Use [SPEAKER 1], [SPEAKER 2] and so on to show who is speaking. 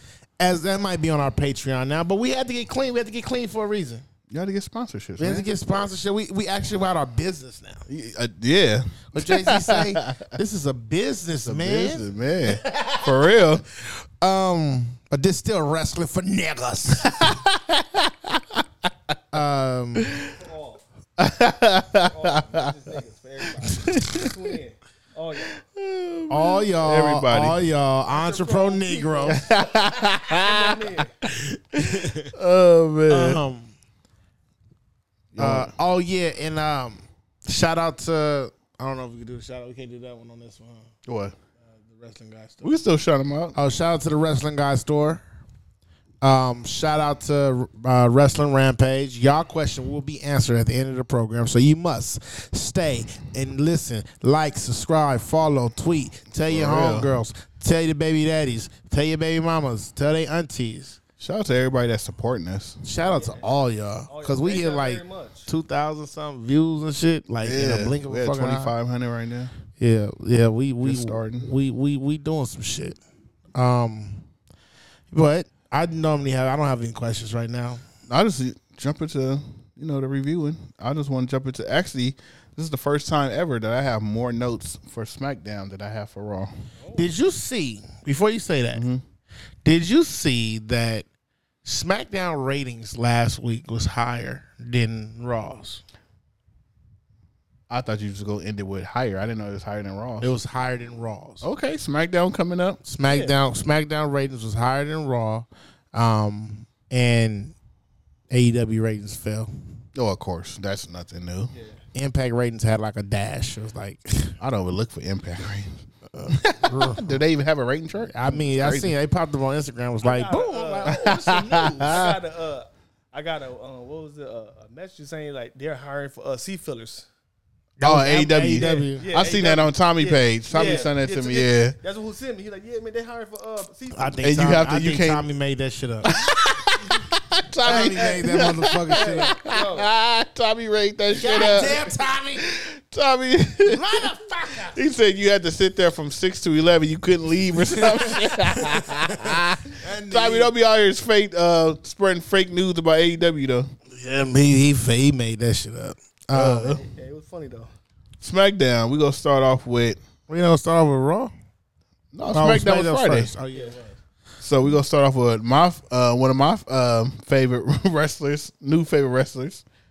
[SPEAKER 1] as that might be on our Patreon now, but we had to get clean. We had to get clean for a reason.
[SPEAKER 2] You got to get sponsorships.
[SPEAKER 1] We had to
[SPEAKER 2] man.
[SPEAKER 1] get sponsorship. We we actually about our business now.
[SPEAKER 2] Uh, yeah.
[SPEAKER 1] But Jay Z say this is a business, man.
[SPEAKER 2] Business, man. For real.
[SPEAKER 1] Um, but this still wrestling for niggas. Um,
[SPEAKER 3] All. All. Just niggas for everybody. Just win. Oh, yeah.
[SPEAKER 1] All y'all,
[SPEAKER 2] Everybody.
[SPEAKER 1] all y'all, entrepreneur negro.
[SPEAKER 2] Oh, man.
[SPEAKER 1] um, uh, oh yeah, and um, shout out to I don't know if we can do a shout out. We can't do that one on this one. huh?
[SPEAKER 2] what?
[SPEAKER 1] The wrestling guy store.
[SPEAKER 2] We can still shout them out.
[SPEAKER 1] Oh, shout out to the wrestling guy store. Um, shout out to uh, Wrestling Rampage. Y'all question will be answered at the end of the program, so you must stay and listen, like, subscribe, follow, tweet, tell your
[SPEAKER 2] For real.
[SPEAKER 1] homegirls, tell your baby daddies, tell your baby mamas, tell they aunties.
[SPEAKER 2] Shout out to everybody that's supporting us.
[SPEAKER 1] Shout out to all y'all because we
[SPEAKER 3] Thank
[SPEAKER 1] hit
[SPEAKER 3] y'all
[SPEAKER 1] like
[SPEAKER 3] very much.
[SPEAKER 1] two thousand something views and shit, like in a blink of
[SPEAKER 2] we
[SPEAKER 1] a
[SPEAKER 2] at
[SPEAKER 1] fucking
[SPEAKER 2] twenty
[SPEAKER 1] eye.
[SPEAKER 2] five hundred right now.
[SPEAKER 1] Yeah, yeah, we we
[SPEAKER 2] Just starting.
[SPEAKER 1] we we we doing some shit. Um, but I normally have I don't have any questions right now.
[SPEAKER 2] I just jump into you know the reviewing. I just want to jump into actually. This is the first time ever that I have more notes for SmackDown than I have for Raw. Mm-hmm.
[SPEAKER 1] Did you see before you say that? Did you see that SmackDown ratings last week was higher than Raw's.
[SPEAKER 2] I thought you just go end it with higher. I didn't know it was higher than Raw.
[SPEAKER 1] It was higher than Raw's.
[SPEAKER 2] okay, SmackDown coming up.
[SPEAKER 1] SmackDown SmackDown ratings was higher than Raw, um, and AEW ratings fell.
[SPEAKER 2] Oh, of course, that's nothing new.
[SPEAKER 1] Impact ratings had like a dash. It was like,
[SPEAKER 2] I don't even look for impact rating. Do they even have a rating chart?
[SPEAKER 1] I mean, I seen they popped up on Instagram. Was like,
[SPEAKER 3] Boom.
[SPEAKER 1] boom.
[SPEAKER 3] I'm like, oh, what's the news? I got a, uh, I got a, uh, what was the uh, a message saying like they're hiring for uh, sea fillers.
[SPEAKER 2] Oh,
[SPEAKER 1] was
[SPEAKER 2] AEW.
[SPEAKER 1] AEW.
[SPEAKER 2] I seen that on Tommy page. Tommy sent that to me. E Yeah.
[SPEAKER 3] That's who sent me. He's like, yeah, man, they hiring for uh, sea fillers.
[SPEAKER 1] I think
[SPEAKER 2] And you
[SPEAKER 1] Tommy,
[SPEAKER 2] have to-
[SPEAKER 1] I
[SPEAKER 2] you
[SPEAKER 1] think
[SPEAKER 2] can't-
[SPEAKER 1] Tommy made that shit up. Tommy
[SPEAKER 2] Tommy,
[SPEAKER 1] made that motherfucking shit up.
[SPEAKER 2] ah, Tommy raked that shit up.
[SPEAKER 1] Goddamn, Tommy,
[SPEAKER 2] Tommy,
[SPEAKER 1] motherfucker.
[SPEAKER 2] he said you had to sit there from six to eleven. You couldn't leave or something. Tommy, don't be out here fake, uh, spreading fake news about AEW though.
[SPEAKER 1] Yeah, me, he, he made that shit up. Uh,
[SPEAKER 3] yeah, it was funny though.
[SPEAKER 2] SmackDown. We gonna start off with
[SPEAKER 1] we don't start with Raw.
[SPEAKER 2] no SmackDown, was Friday.
[SPEAKER 1] first. Oh yeah,
[SPEAKER 2] So we're gonna start off with my uh, one of my um favorite wrestlers, new favorite wrestlers,